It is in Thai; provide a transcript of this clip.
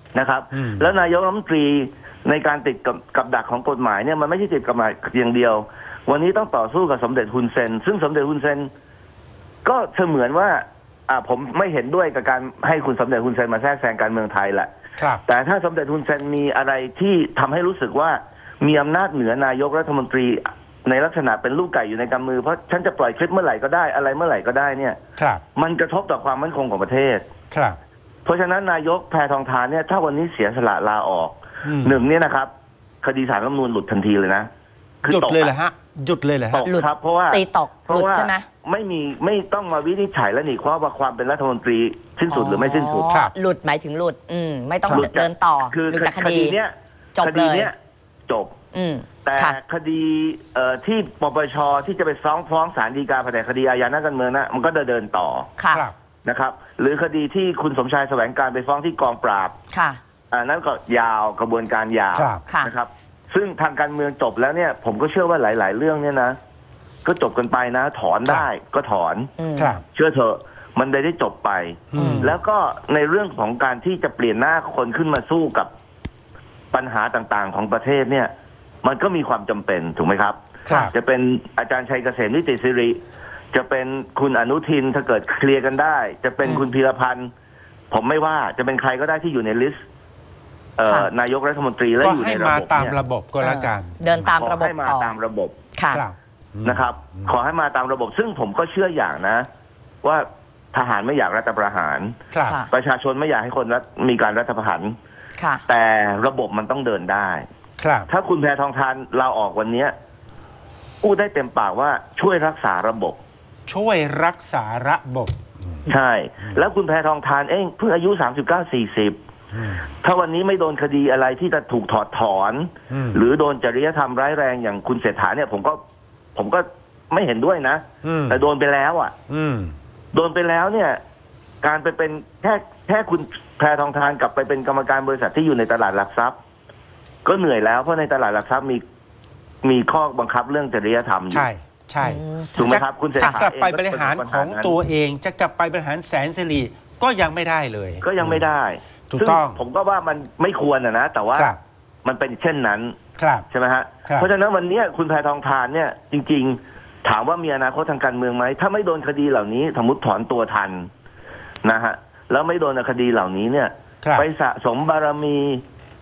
นะครับอืมแล้วนายกรัฐมนตรี ในการติดกับกับดักของกฎหมายเนี่ยมันไม่ใช่ติดกับหมายอย่างเดียว วันนี้ต้องต่อสู้กับสมเด็จฮุนเซน ซึ่งสมเด็จฮุนเซนก็เสมือนว่าอ่าผมไม่เห็นด้วยกับการให้คุณสมเด็จฮุนเซนมาแทรกแซงการเมืองไทยแหละ ครับแต่ถ้าสมเด็จฮุนเซนมีอะไรที่ทำให้รู้สึกว่ามีอำนาจเหนือนายกรัฐมนตรีในลักษณะเป็นลูกไก่อยู่ในกำมือเพราะฉันจะปล่อยคลิปเมื่อไหร่ก็ได้อะไรเมื่อไหร่ก็ได้เนี่ย ครับมันกระทบต่อความมั่นคงของประเทศ ครับ เพราะฉะนั้นนายกแพทองทานเนี่ยถ้าวันนี้เสียสละลาออกอืม หนึ่งเนี่ยนะครับ คดีสารรัฐธรรมนูญหลุดทันทีเลยนะหยุดตกเลยอะเหรอฮะหยุดเลยเหรอตฮะกหลุดครับ เพราะว่าตีตกเพหลุราะดว่าใช่ไหม ไม่มีไม่ต้องมาวินิจฉัยและหนีข้อว่าความเป็นรัฐมนตรีสิ้นสุดหรือไม่สิ้นสุด ครับ หลุดหมายถึงหลุด อืม ไม่ต้องหลุดจาก เดินต่อคือหลุดจากคคดีดี เนี้ยจบคดีเลย เนี้ยจบ อืม แต่ค่ะ คดีเอ่อที่ปปชที่จะไปฟ้องฟ้องศาลฎีกาแผนกคดีอาญานักการเมืองนะมันก็เดินเดินต่อค่ะ ครับ นะครับ หรือคดีที่คุณสมชายแสวงการไปฟ้องที่กองปราบ ค่ะ อันนั้นก็ยาวกระบวนการยาวครับ ค่ะ นะครับ ซึ่งทางการเมืองจบแล้วเนี่ยผมก็เชื่อว่าหลาย ๆ เรื่องเนี่ยนะ ก็จบกันไปนะ ถอนได้ก็ถอน อืม ครับ เชื่อเถอะมันได้ได้จบไป อืม แล้วก็ในเรื่องของการที่จะเปลี่ยนหน้าคนขึ้นมาสู้กับปัญหาต่างๆของประเทศเนี่ย มันก็มีความจำเป็นถูกไหมครับ ครับ จะเป็นอาจารย์ชัยเกษมนิติสิริ จะเป็นคุณอนุทินถ้าเกิดเคลียร์กันได้ จะเป็นอืม คุณพีรพันธ์ผมไม่ว่าจะเป็นใครก็ได้ที่อยู่ในลิสต์ นายกรัฐมนตรีและก็อยู่ให้นระมาบบตามเนี่ระบบก็แล้วกันเดินตามระบบขอให้มาตามระบบค่ะนะครับ ขอให้มาตามระบบ ซึ่งผมก็เชื่ออย่างนะ ว่าทหารไม่อยากรัฐประหาร ครับประชาชนไม่อยากให้คนรัฐมีการรัฐประหารค่ะ แต่ระบบมันต้องเดินได้ ครับ ถ้าคุณแพทองทานเราออกวันเนี้ยพูดได้เต็มปากว่าช่วยรักษาระบบ ช่วยรักษาระบบ ใช่ แล้วคุณแพทองทานเองเพิ่งอายุสามสิบเก้าสี่สิบ ถ้าวันนี้ไม่โดนคดีอะไรที่จะถูกถอดถอนอืมหรือโดนจริยธรรมร้ายแรงอย่างคุณเศรษฐาเนี่ย ผมก็ ผมก็ไม่เห็นด้วยนะอืมแต่โดนไปแล้ว อะอืมโดนไปแล้วเนี่ย การไปเป็นแค่แค่คุณแพรทองทานกลับไปเป็นกรรมการบริษัทที่อยู่ในตลาดหลักทรัพย์ ก็เหนื่อยแล้วเพราะในตลาดหลักทรัพย์มีมีข้อบังคับเรื่องจริยธรรมอยู่ใช่ใช่อืมถูกไหมครับคุณเศรษจะฐากลับไปเองบริหารก็ของปัญนั้นตัวเอง จะกลับไปบริหารแสนสิริก็ยังไม่ได้เลย ก็ยังไม่ได้ ถูกซึ่ต้องผมก็ว่ามันไม่ควรนะนะแต่ว่าครับ มันเป็นเช่นนั้นครับ ใช่ไหมฮะครับ เพราะฉะนั้นวันเนี้ยคุณแพทองทานเนี่ยจริง ๆ ถามว่ามีอนาคตทางการเมืองไหมถ้าไม่โดนคดีเหล่านี้สมมติถอนตัวทันนะฮะแล้วไม่โดนคดีเหล่านี้เนี่ย ครับ ไปสะสมบารมี